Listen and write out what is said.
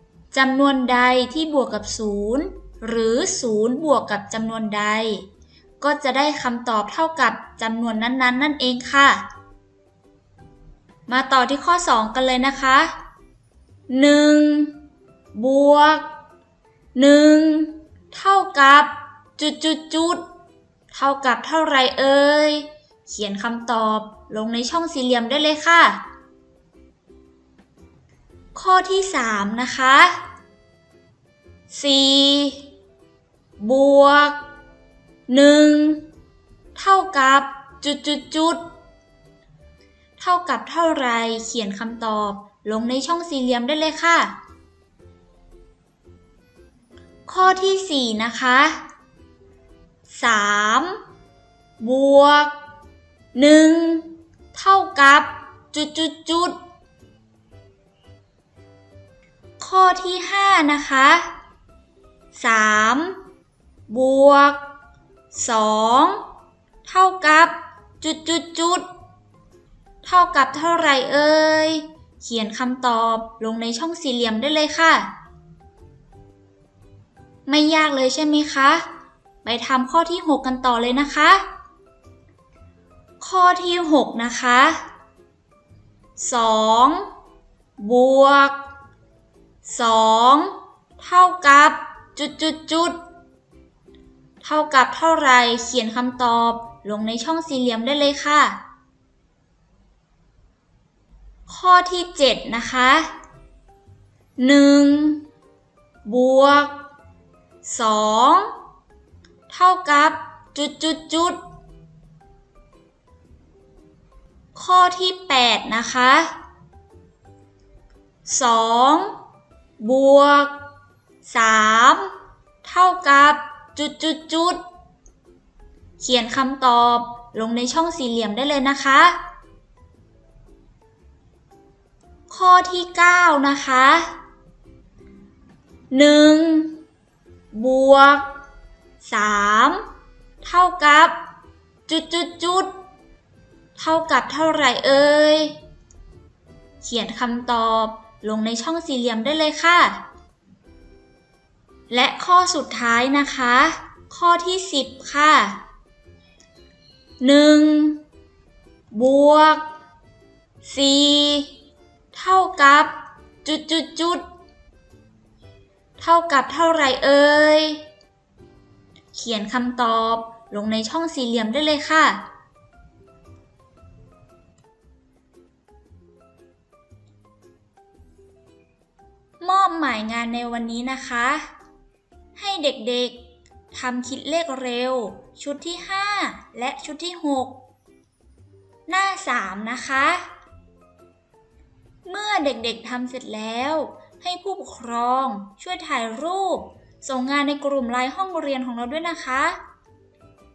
จำนวนใดที่บวกกับ 0 หรือ 0 บวกกับจำนวนใด ก็จะได้คำตอบเท่ากับจำนวนนั้นๆนั่นเองค่ะ มาต่อที่ข้อ 2 กันเลยนะคะ 1 บวก 1 เท่ากับจุดจุดจุดเท่ากับเท่าไรเอ่ย เขียนคำตอบลงในช่องสี่เหลี่ยมได้เลยค่ะ ข้อที่ 3 นะคะ 4 บวก1เท่ากับจุดจุดจุดเท่ากับเท่าไรเขียนคำตอบลงในช่องสี่เหลี่ยมได้เลยค่ะ ข้อที่ 4 นะคะ 3 บวก 1 เท่ากับจุดจุดจุดข้อที่ 5 นะคะ 3 บวก 2 เท่ากับจุดจุดจุดเท่ากับเท่าไรเอ่ย เขียนคำตอบลงในช่องสี่เหลี่ยมได้เลยค่ะ ไม่ยากเลยใช่ไหมคะ ไปทำข้อที่ 6 กันต่อเลยนะคะ ข้อที่ 6 นะคะ 2 บวก 2 เท่ากับจุดจุดจุด เท่ากับเท่าไรเขียนคำตอบ ลงในช่องสี่เหลี่ยมได้เลยค่ะ ข้อที่ 7 นะคะ 1 บวก 2 เท่ากับจุดจุดจุดข้อที่ 8 นะคะ 2 บวก 3 เท่ากับ จุดจุดจุดเขียนคำตอบลงในช่องสี่เหลี่ยมได้เลยนะคะ ข้อที่ 9 นะคะ 1 บวก 3 เท่ากับ จุดจุดจุดเท่ากับเท่าไหร่เอ่ย เขียนคำตอบลงในช่องสี่เหลี่ยมได้เลยค่ะ และข้อสุดท้ายนะคะ ข้อที่ 10 ค่ะ 1 บวก 4 เท่ากับจุดจุดจุดเท่ากับเท่าไรเอ่ย เขียนคำตอบลงในช่องสี่เหลี่ยมได้เลยค่ะ มอบหมายงานในวันนี้นะคะ เด็กๆทำคิดเลขเร็ว ชุดที่ 5 และชุดที่ 6 หน้า 3 นะคะ เมื่อเด็กๆทำเสร็จแล้ว ให้ผู้ปกครองช่วยถ่ายรูป ส่งงานในกลุ่มไลน์ห้องเรียนของเราด้วยนะคะ